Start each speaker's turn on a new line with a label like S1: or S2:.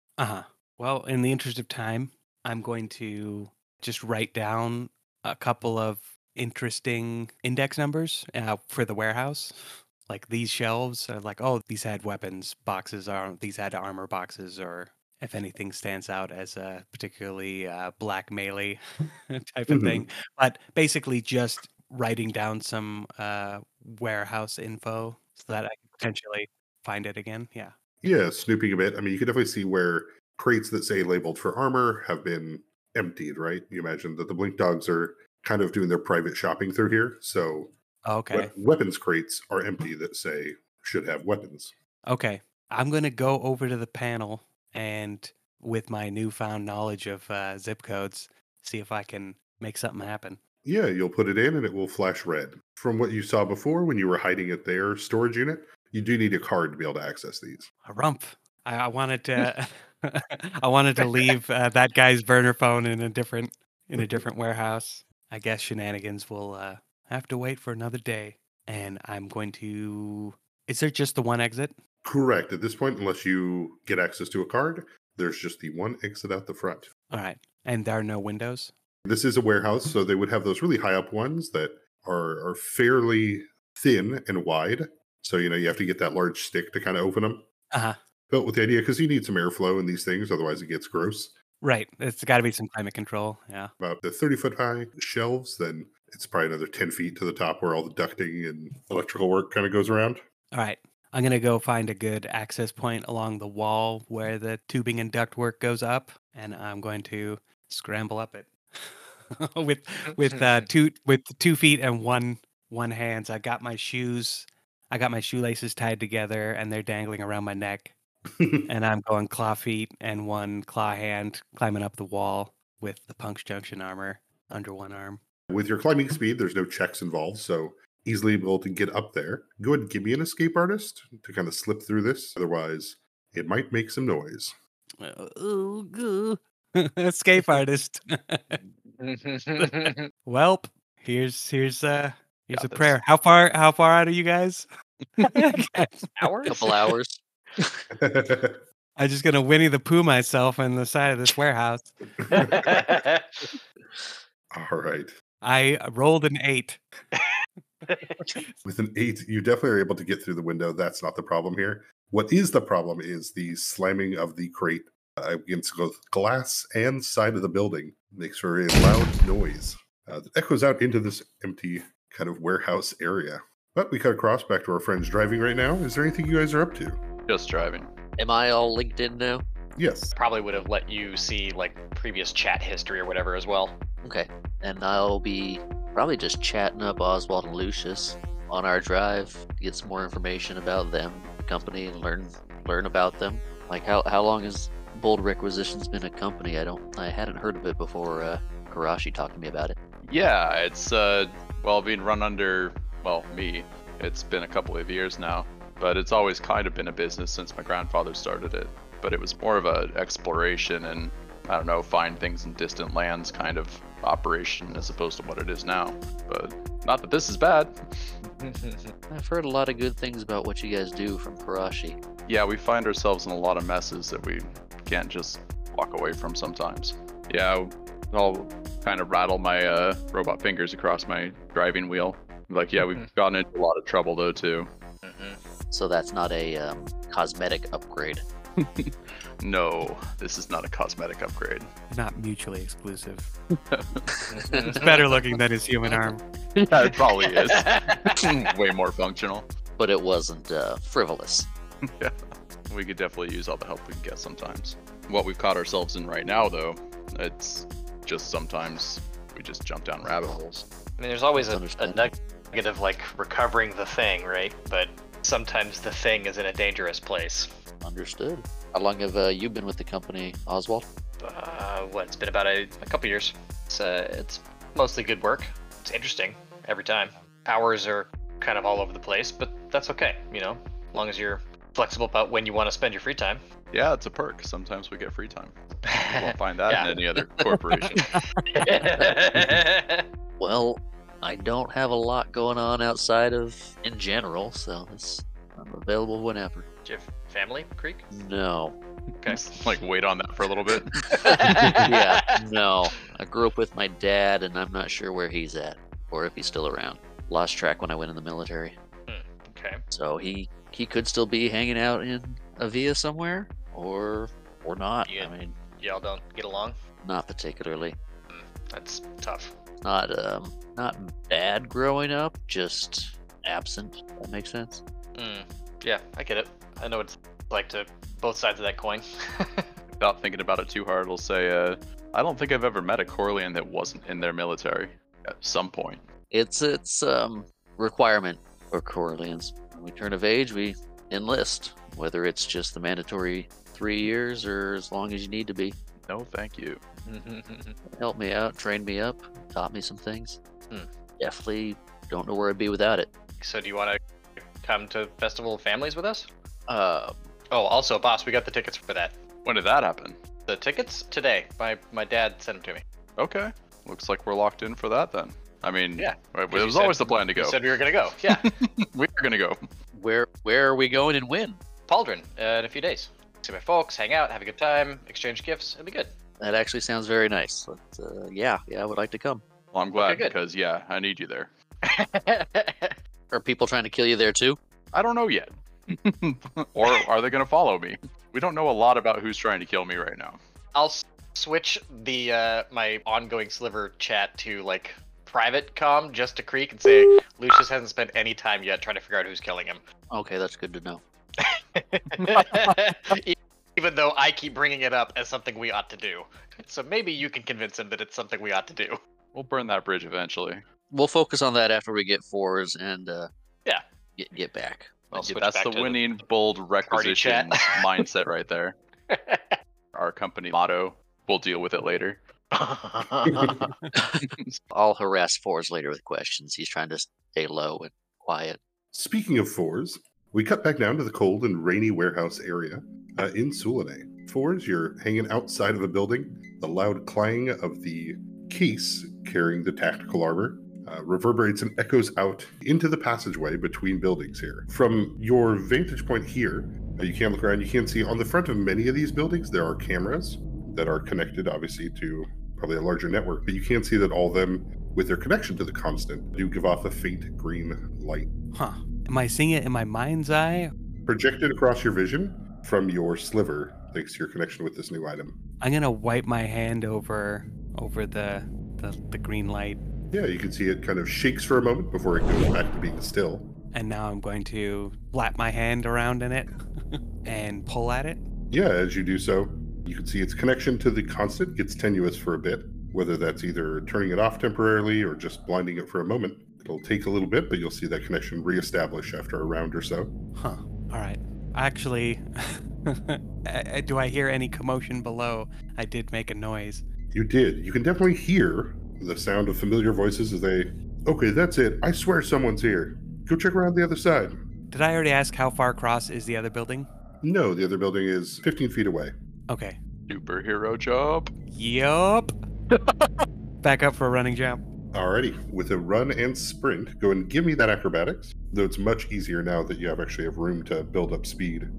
S1: Uh huh. Well, in the interest of time, I'm going to just write down a couple of interesting index numbers uh, for the warehouse. Like these shelves are like, oh, these had weapons boxes, or these had armor boxes, or if anything stands out as a particularly uh, black melee type of
S2: Mhm.
S1: thing. But basically, just writing down some uh, warehouse info so that I can potentially find it again. Yeah.
S2: Yeah, snooping a bit. I mean, you can definitely see where crates that say labeled for armor have been emptied, right? You imagine that the blink dogs are kind of doing their private shopping through here. So
S1: Okay.
S2: weapons crates are empty that say should have weapons.
S1: Okay. I'm going to go over to the panel and with my newfound knowledge of uh, zip codes, see if I can make something happen.
S2: Yeah, you'll put it in and it will flash red. From what you saw before when you were hiding at their storage unit, you do need a card to be able to access these.
S1: A rump. I, I wanted to I wanted to leave uh, that guy's burner phone in a different in a different warehouse. I guess shenanigans will uh, have to wait for another day. And I'm going to Is there just the one exit?
S2: Correct. At this point, unless you get access to a card, there's just the one exit out the front.
S1: All right. And there are no windows?
S2: This is a warehouse, so they would have those really high up ones that are, are fairly thin and wide. So, you know, you have to get that large stick to kind of open them.
S1: Uh huh.
S2: Built with the idea because you need some airflow in these things, otherwise it gets gross.
S1: Right. It's got to be some climate control. Yeah.
S2: About the 30 foot high shelves, then it's probably another 10 feet to the top where all the ducting and electrical work kind of goes around.
S1: All right. I'm gonna go find a good access point along the wall where the tubing and duct work goes up, and I'm going to scramble up it with with uh, two with two feet and one one hands. I got my shoes. I got my shoelaces tied together, and they're dangling around my neck. and I'm going claw feet and one claw hand climbing up the wall with the Punch Junction armor under one arm.
S2: With your climbing speed, there's no checks involved, so easily able to get up there. Go ahead and give me an escape artist to kind of slip through this. Otherwise, it might make some noise.
S1: Ooh, goo. Escape artist. Welp, here's here's uh here's
S3: Got
S1: a
S3: this.
S1: prayer. How far how far out are you guys?
S3: Hours?
S4: couple hours.
S1: I'm just gonna Winnie the Pooh myself in the side of this warehouse.
S2: All right.
S1: I rolled an eight.
S2: With an eight, you definitely are able to get through the window. That's not the problem here. What is the problem is the slamming of the crate uh, against both glass and side of the building makes for a loud noise uh, that echoes out into this empty kind of warehouse area. But we cut across back to our friends driving right now. Is there anything you guys are up to?
S5: Just driving.
S4: Am I all linked in now?
S2: Yes.
S3: Probably would have let you see like previous chat history or whatever as well.
S4: Okay. And I'll be probably just chatting up Oswald and Lucius on our drive to get some more information about them, the company, and learn learn about them. Like how how long has Bold Requisitions been a company? I don't I hadn't heard of it before uh Karashi talked to me about it.
S5: Yeah, it's uh well being run under well me. It's been a couple of years now, but it's always kind of been a business since my grandfather started it. But it was more of a exploration and I don't know, find things in distant lands kind of operation as opposed to what it is now. But not that this is bad.
S4: I've heard a lot of good things about what you guys do from Karashi.
S5: Yeah, we find ourselves in a lot of messes that we can't just walk away from sometimes. Yeah, I'll kind of rattle my uh, robot fingers across my driving wheel. Like, yeah, we've gotten into a lot of trouble though too.
S4: So that's not a um, cosmetic upgrade.
S5: No, this is not a cosmetic upgrade.
S1: Not mutually exclusive. It's better looking than his human arm.
S5: yeah, it probably is. Way more functional.
S4: But it wasn't uh, frivolous.
S5: yeah, we could definitely use all the help we can get sometimes. What we've caught ourselves in right now, though, it's just sometimes we just jump down rabbit holes.
S3: I mean, there's always a, a
S4: Understood.
S3: nugget of like recovering the thing, right? But sometimes the thing is in a dangerous place.
S4: Understood. How long have uh, you been with the company, Oswald?
S3: Uh, what? It's been about a, a couple years. It's uh, it's mostly good work. It's interesting every time. Hours are kind of all over the place, but that's okay. You know, as long as you're flexible about when you want to spend your free time.
S5: Yeah, it's a perk. Sometimes we get free time. You won't find that
S3: Yeah.
S5: in any other corporation.
S4: Well, I don't have a lot going on outside of in general, so it's, I'm available whenever.
S3: Do you have family, Creek?
S4: No.
S3: Okay.
S5: Like wait on that for a little bit.
S4: yeah, no. I grew up with my dad, and I'm not sure where he's at or if he's still around. Lost track when I went in the military,
S3: Okay.
S4: so he he could still be hanging out in Avia somewhere, or or not.
S3: Yeah.
S4: I mean,
S3: Y'all don't get along?
S4: not particularly.
S3: That's tough.
S4: Not um, not bad growing up, just absent. That makes sense.
S3: Mm. Yeah, I get it. I know it's like to both sides of that coin.
S5: Without thinking about it too hard, I'll say, uh, I don't think I've ever met a Corlean that wasn't in their military at some point.
S4: It's it's um requirement for Corleans. When we turn of age, we enlist, whether it's just the mandatory three years or as long as you need to be.
S5: No, thank you.
S4: Help me out, trained me up, taught me some things.
S3: Hmm.
S4: Definitely don't know where I'd be without it.
S3: so, do you want to come to Festival of Families with us?
S4: Uh,
S3: Oh, also, boss, we got the tickets for that.
S5: When did that happen?
S3: The tickets today. My my dad sent them to me.
S5: Okay. Looks like we're locked in for that then. I mean,
S3: Yeah,
S5: right, it
S3: 'cause you
S5: was
S3: said-
S5: always the plan to
S3: You
S5: go.
S3: said we were gonna go. Yeah,
S5: we are gonna go.
S4: where where are we going and when?
S3: Pauldron uh, in a few days. See my folks, hang out, have a good time, exchange gifts. It'll be good.
S4: That actually sounds very nice. But, uh, yeah, yeah, I would like to come.
S5: Well, I'm glad
S3: good.
S5: because yeah, I need you there.
S4: Are people trying to kill you there too?
S5: I don't know yet. or are they going to follow me? We don't know a lot about who's trying to kill me right now.
S3: I'll s- switch the uh, my ongoing sliver chat to like private com just to Creek and say Lucius hasn't spent any time yet trying to figure out who's killing him.
S4: Okay, that's good to know.
S3: Even though I keep bringing it up as something we ought to do. So maybe you can convince him that it's something we ought to do.
S5: We'll burn that bridge eventually.
S4: We'll focus on that after we get Fores and uh,
S3: Yeah.
S4: get get back.
S3: I'll
S5: Yeah,
S3: switch
S5: That's
S3: back
S5: the
S3: to
S5: winning bold requisition mindset right there. Our company motto. We'll deal with it later.
S4: I'll harass Fores later with questions. He's trying to stay low and quiet.
S2: Speaking of Fores, we cut back down to the cold and rainy warehouse area uh, in Sule'Nei. Fores, you're hanging outside of a building. The loud clang of the case carrying the tactical armor uh, reverberates and echoes out into the passageway between buildings here. From your vantage point here, uh, you can't look around. You can see on the front of many of these buildings there are cameras that are connected, obviously, to probably a larger network. But you can't see that all of them, with their connection to the constant, do give off a faint green light
S1: Huh. Am I seeing it in my mind's eye?
S2: projected across your vision from your sliver thanks to your connection with this new item.
S1: I'm gonna wipe my hand over over the the, the green light,
S2: Yeah, you can see it kind of shakes for a moment before it goes back to being still.
S1: and now I'm going to flap my hand around in it and pull at it.
S2: Yeah, as you do so, you can see its connection to the constant gets tenuous for a bit, whether that's either turning it off temporarily or just blinding it for a moment. It'll take a little bit, but you'll see that connection reestablish after a round or so.
S1: Huh. All right. Actually, do I hear any commotion below? I did make a noise.
S2: You did. You can definitely hear the sound of familiar voices as they, okay, that's it. I swear someone's here. Go check around the other side.
S1: Did I already ask how far across is the other building?
S2: No, the other building is 15 feet away.
S1: Okay.
S5: Superhero job.
S1: Yup. Back up for a running jump.
S2: Alrighty, with a run and sprint, go and give me that acrobatics. Though it's much easier now that you have actually have room to build up speed.